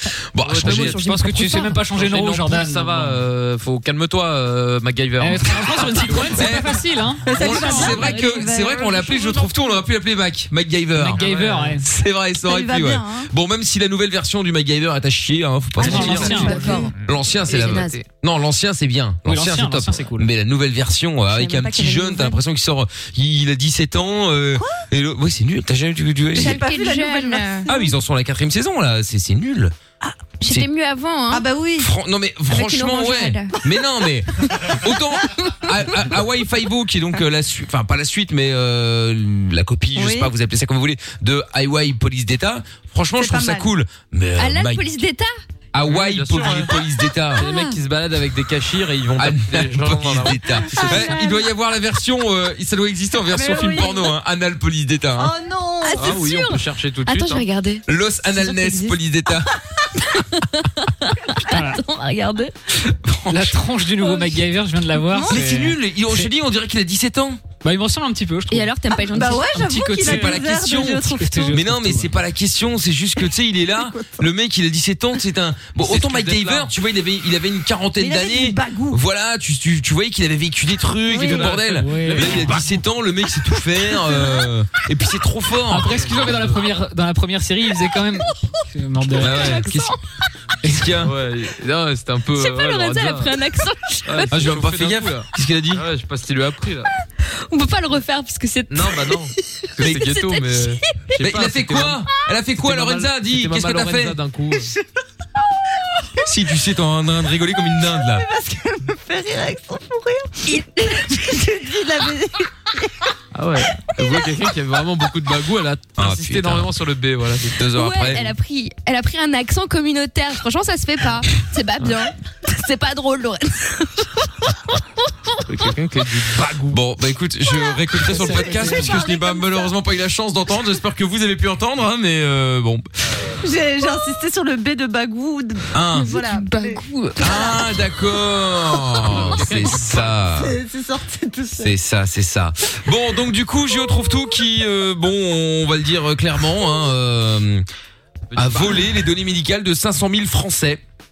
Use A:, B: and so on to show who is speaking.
A: Bon,
B: Ouais,
A: changer-
B: t'as beau, Je pense que tu sais même pas changer une roue, Jordan.
C: ça va,
A: euh,
B: faut calme-toi, MacGyver.
A: hein.
C: Eh, Franchement sur une Citroën, c'est pas facile hein.
A: On- Bah, C'est vrai que c'est vrai qu'on l'a appelé, je trouve tout, on l'aurait pu l'appeler Mac, MacGyver.
C: MacGyver, ouais.
A: C'est vrai, ça
D: Ça
A: aurait
D: lui va
A: pu. ouais.
D: bien. hein.
A: Bon, même si la nouvelle version du MacGyver est à chier, hein, faut pas
C: Ah,
A: se
C: non,
A: mentir.
C: l'ancien.
A: Hein Ah,
E: D'accord.
A: L'ancien, c'est la.
E: Il est naze.
A: Non, l'ancien, c'est bien.
C: Oui,
A: L'ancien,
C: l'ancien,
A: c'est
C: l'ancien,
A: top.
C: c'est cool.
A: Mais la nouvelle version, euh,
D: savais
A: avec
D: même
A: un
D: pas
A: petit
D: qu'il y avait une
A: jeune, t'as
D: nouvelle.
A: l'impression qu'il sort. Il a 17 ans. Euh, et le- ouais, c'est nul. T'as jamais vu du.
D: J'ai pas
E: Quel
D: vu la nouvelle
E: jeune.
D: version.
A: Ah, mais ils en sont à la quatrième saison là. C'est c'est nul.
E: J'étais
A: C'est-
E: mieux avant,
D: Ah
E: hein.
D: bah oui.
A: Fran- non mais franchement
E: une
A: ouais.
E: orangeade.
A: Mais non mais autant à, à, Hawaii Five-O qui est donc euh, la suite, enfin pas la suite mais euh, la copie, je
D: Oui.
A: sais pas, vous appelez ça comme vous voulez, de Hawaii Police d'État. Franchement,
D: C'est
A: je trouve
D: pas
A: ça
D: mal.
A: cool. Mais euh,
E: À la
A: My-
E: police d'État
A: Hawaii
B: Oui, bien sûr,
A: Poli-
B: ouais.
A: Police d'État.
B: Les mecs qui se baladent avec des cachirs et ils vont
A: Anna
B: taper des gens dans
A: Police
B: la rue.
A: d'État. Ouais, il doit y avoir la version, euh, ça doit exister en version
D: Mais
A: film
D: oui.
A: porno, hein, Anal Police d'État. hein.
D: Oh non.
E: Ah,
B: Ah
E: c'est
B: oui,
E: sûr
B: on peut chercher tout de
E: Attends,
B: suite.
E: je vais
B: hein.
E: regarder.
A: Los
E: sûr que ça
A: Analness
E: existe.
A: Police d'État.
E: Attends, on va regarder.
C: La tranche du nouveau MacGyver, je viens de la voir.
A: Mais c'est nul, il, je dis, on dirait qu'il a 17 ans.
C: Bah il me ressemble un petit peu, je trouve.
E: Et alors, t'aimes pas les gens
D: Bah
E: qui-
D: ouais,
C: un petit
D: j'avoue
C: côté,
D: qu'il a
A: c'est pas la
D: des airs de
A: question.
D: jeu, je trouve tout.
A: Mais non, mais c'est pas la question, c'est juste que tu sais, il est là. Le mec, il a 17 ans, c'est un. Bon,
B: C'est
A: autant
B: ce truc d'être
A: MacGyver,
B: là.
A: tu vois, il avait, il avait une quarantaine
D: Il avait du
A: d'années.
D: bagou.
A: Voilà, tu, tu, tu voyais qu'il avait vécu des trucs et
D: Oui.
A: tout le bordel.
C: Oui.
A: Là, il a 17 ans, le mec sait tout faire. euh, et puis c'est trop fort.
C: Après, excuse-moi, mais dans la première, dans la première série, il faisait quand même. Je suis mort de rire.
A: Ouais, ouais, Qu'est-ce qu'est-ce qu'il y a
B: Ouais, non, c'était un peu.
E: Je sais
B: euh,
E: pas,
B: ouais,
E: Lorenza, elle a
B: Lorenza.
E: pris un accent.
B: Ouais,
A: Ah, je vais
B: chauffé
A: pas faire
B: d'un
A: gaffe.
B: coup, là.
A: Qu'est-ce qu'il a dit
B: Ah ouais, je sais pas ce qu'il lui a appris là.
E: On peut pas le refaire parce que c'est.
A: Non, bah non.
B: C'était gâteau,
A: euh,
B: mais. je sais
A: Mais
B: pas,
A: il a fait
B: c'était
A: quoi
B: ma-
A: Elle a fait quoi,
B: c'était ma
A: Lorenza
B: mal-
A: Dis,
B: c'était ma
A: qu'est-ce que t'as
B: Lorenza
A: fait
B: d'un coup.
A: Si, tu sais, t'es en train de rigoler comme une dinde, là.
D: Parce qu'elle me fait rire avec son fou rire. Je dis la vérité.
B: Ah ouais. Elle voit quelqu'un qui avait vraiment beaucoup de bagou. Elle a
A: Ah,
B: insisté
A: putain.
B: énormément sur le B. Voilà. c'est-
A: Deux heures
E: Ouais,
A: après.
E: elle a pris, elle a pris un accent communautaire. Franchement, ça se fait pas. C'est pas bien. C'est pas drôle, Lorraine.
B: c'est Quelqu'un qui a du bagou.
A: Bon, bah écoute, je réécouterai sur le podcast parce que je n'ai pas, malheureusement pas eu la chance d'entendre. J'espère que vous avez pu entendre, hein, mais euh, bon.
D: J'ai j'ai insisté sur le B de bagou. de-
A: Un.
D: Voilà.
E: Bagou.
A: Ah, d'accord. Oh, C'est ça.
D: C'est c'est sorti tout seul.
A: C'est ça, c'est ça. Bon, donc du coup, Géo trouve tout qui, euh, bon, on va le dire euh, clairement, hein, euh, a volé les données médicales de 500 000 Français.